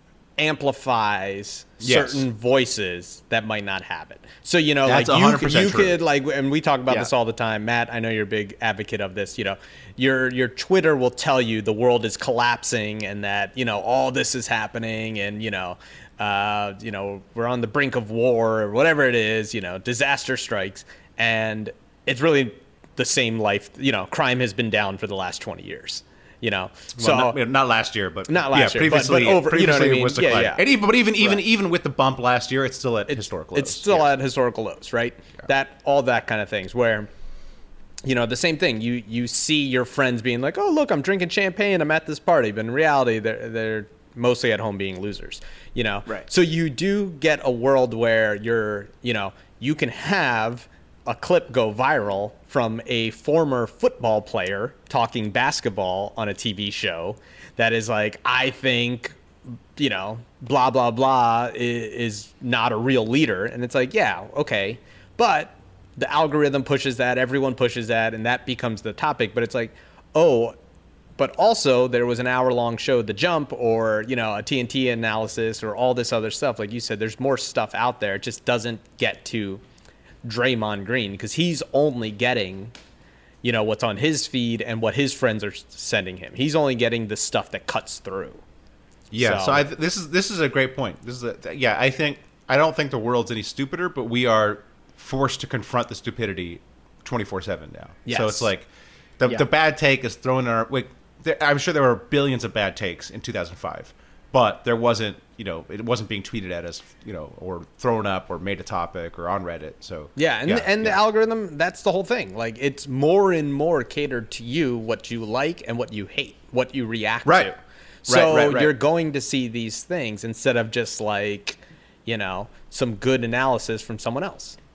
amplifies Yes. certain voices that might not have it. So you know, That's like you, could- 100% you true. could like, and we talk about Yeah. this all the time. Matt, I know you're a big advocate of this. You know, your your Twitter will tell you the world is collapsing and that you know all this is happening and you know, uh, you know we're on the brink of war or whatever it is. You know, disaster strikes, and it's really the same life. You know, crime has been down for the last twenty years. You know, so Well, not, not last year, but Not last yeah, year, but- Previously, but over- you know what previously I it mean? was Yeah, declining. yeah. And even, but even even even with the bump last year, it's still at historical. it's still at historical lows, right? That all that kind of things where you know the same thing you you see your friends being like oh look i'm drinking champagne i'm at this party but in reality they're they're mostly at home being losers you know right so you do get a world where you're you know you can have a clip go viral from a former football player talking basketball on a tv show that is like i think you know blah blah blah i- is not a real leader and it's like yeah okay but the algorithm pushes that, everyone pushes that, and that becomes the topic. But it's like, oh, but also there was an hour long show, The Jump, or, you know, a TNT analysis, or all this other stuff. Like you said, there's more stuff out there. It just doesn't get to Draymond Green because he's only getting, you know, what's on his feed and what his friends are s- sending him. He's only getting the stuff that cuts through. Yeah. So, I, this is this is a great point. This is a, th- yeah. I think I don't think the world's any stupider, but we are forced to confront the stupidity twenty four seven now. So Yes. it's like the Yeah. the bad take is thrown in our. Like, there, I'm sure there were billions of bad takes in two thousand five, but there wasn't. You know, it wasn't being tweeted at us. You know, or thrown up, or made a topic, or on Reddit. So Yeah, and and the algorithm, that's the whole thing. Like it's more and more catered to you what you like and what you hate, what you react Right. to. Right, So right, right. you're going to see these things instead of just like, you know, some good analysis from someone else.